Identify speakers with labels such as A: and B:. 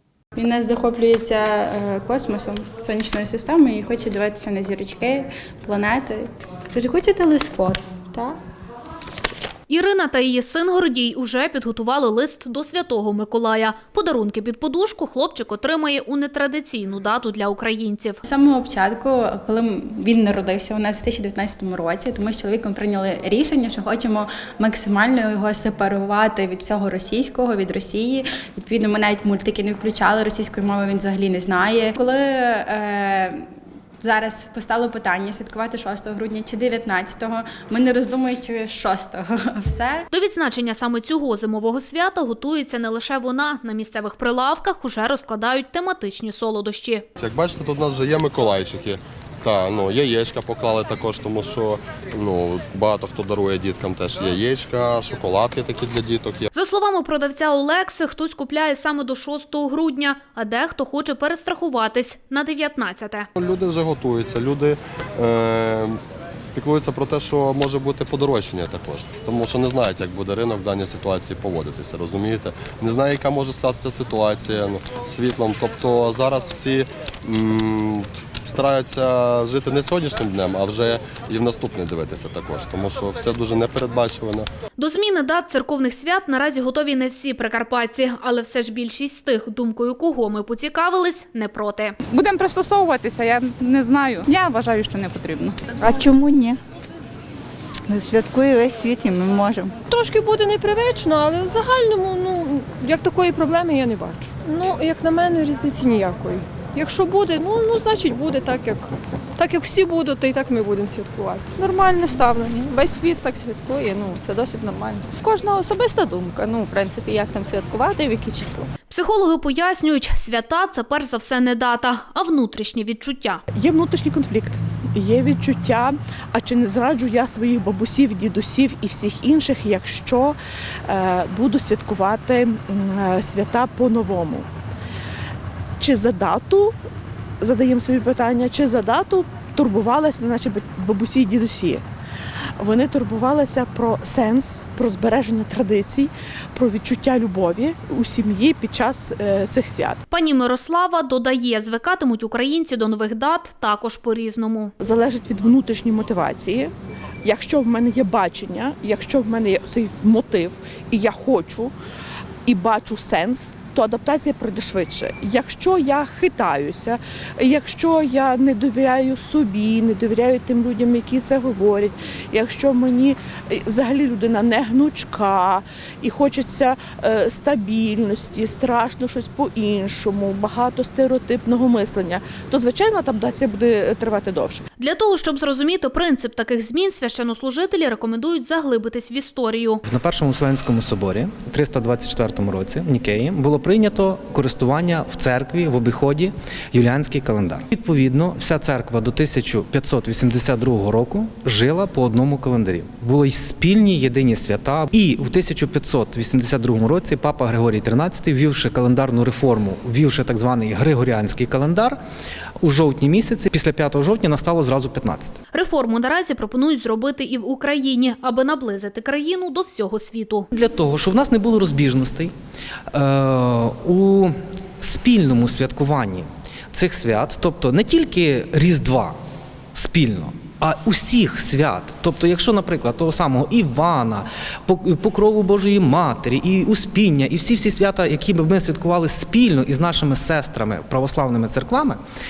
A: Він нас захоплюється е, космосом, сонячною системою і хоче дивитися на зірочки, планети. Каже, хоче телескоп, так?
B: Ірина та її син Гордій уже підготували лист до святого Миколая. Подарунки під подушку хлопчик отримає у нетрадиційну дату для українців.
A: З самого початку, коли він народився у нас у 2019 році, то ми з чоловіком прийняли рішення, що хочемо максимально його сепарувати від всього російського, від Росії. Відповідно, ми навіть мультики не включали російської мови, він взагалі не знає. Коли е, зараз постало питання святкувати 6 грудня чи 19-го, ми не роздумуючи 6-го. Все.
B: До відзначення саме цього зимового свята готується не лише вона. На місцевих прилавках уже розкладають тематичні солодощі.
C: Як бачите, тут у нас вже є Миколайчики. Та ну яєчка поклали також, тому що ну багато хто дарує діткам теж яєчка, шоколадки такі для діток є.
B: За словами продавця Олекси, хтось купляє саме до 6 грудня, а дехто хоче перестрахуватись на 19.
C: Люди вже готуються, люди е, піклуються про те, що може бути подорожчання також, тому що не знають, як буде ринок в даній ситуації поводитися. Розумієте? Не знає, яка може скластися ситуація ну, світлом. Тобто зараз всі. М- Стараються жити не сьогоднішнім днем, а вже і в наступний дивитися також, тому що все дуже непередбачувано.
B: До зміни дат церковних свят наразі готові не всі прикарпатці, але все ж більшість з тих, думкою кого ми поцікавились, не проти.
D: Будемо пристосовуватися, я не знаю. Я вважаю, що не потрібно.
E: А чому ні? Святкує весь світ і ми можемо.
F: Трошки буде непривично, але в загальному, ну як такої проблеми я не бачу. Ну, як на мене, різниці ніякої. Якщо буде, ну, ну значить буде так, як так як всі будуть, то і так ми будемо святкувати.
G: Нормальне ставлення. Весь світ так святкує. Ну це досить нормально. В Кожного особиста думка. Ну, в принципі, як там святкувати, в яке число.
B: Психологи пояснюють, свята це перш за все не дата, а внутрішнє відчуття.
H: Є внутрішній конфлікт, є відчуття, а чи не зраджу я своїх бабусів, дідусів і всіх інших, якщо е, буду святкувати е, свята по-новому. Чи за дату задаємо собі питання, чи за дату турбувалися наші баб- бабусі і дідусі? Вони турбувалися про сенс, про збереження традицій, про відчуття любові у сім'ї під час е, цих свят.
B: Пані Мирослава додає, звикатимуть українці до нових дат також по-різному.
H: залежить від внутрішньої мотивації. Якщо в мене є бачення, якщо в мене є цей мотив, і я хочу і бачу сенс, то адаптація пройде швидше. Якщо я хитаюся, якщо я не довіряю собі, не довіряю тим людям, які це говорять, якщо мені е, взагалі людина не гнучка і хочеться е, стабільності, страшно щось по-іншому, багато стереотипного мислення, то звичайно адаптація буде тривати довше.
B: Для того, щоб зрозуміти принцип таких змін, священнослужителі рекомендують заглибитись в історію.
I: На першому Вселенському соборі, в 324 році, в Нікеї, було прийнято користування в церкві в обіході юліанський календар. Відповідно, вся церква до 1582 року жила по одному календарі. Були й спільні єдині свята. І у 1582 році папа Григорій XIII, ввівши календарну реформу, ввівши так званий Григоріанський календар, у жовтні місяці, після 5 жовтня, настало зразу 15.
B: Реформу наразі пропонують зробити і в Україні, аби наблизити країну до всього світу.
I: Для того, щоб в нас не було розбіжностей е, у спільному святкуванні цих свят, тобто не тільки Різдва спільно. А усіх свят, тобто, якщо, наприклад, того самого Івана, Пок- Покрову Божої Матері, і Успіння, і всі всі свята, які б ми святкували спільно із нашими сестрами православними церквами,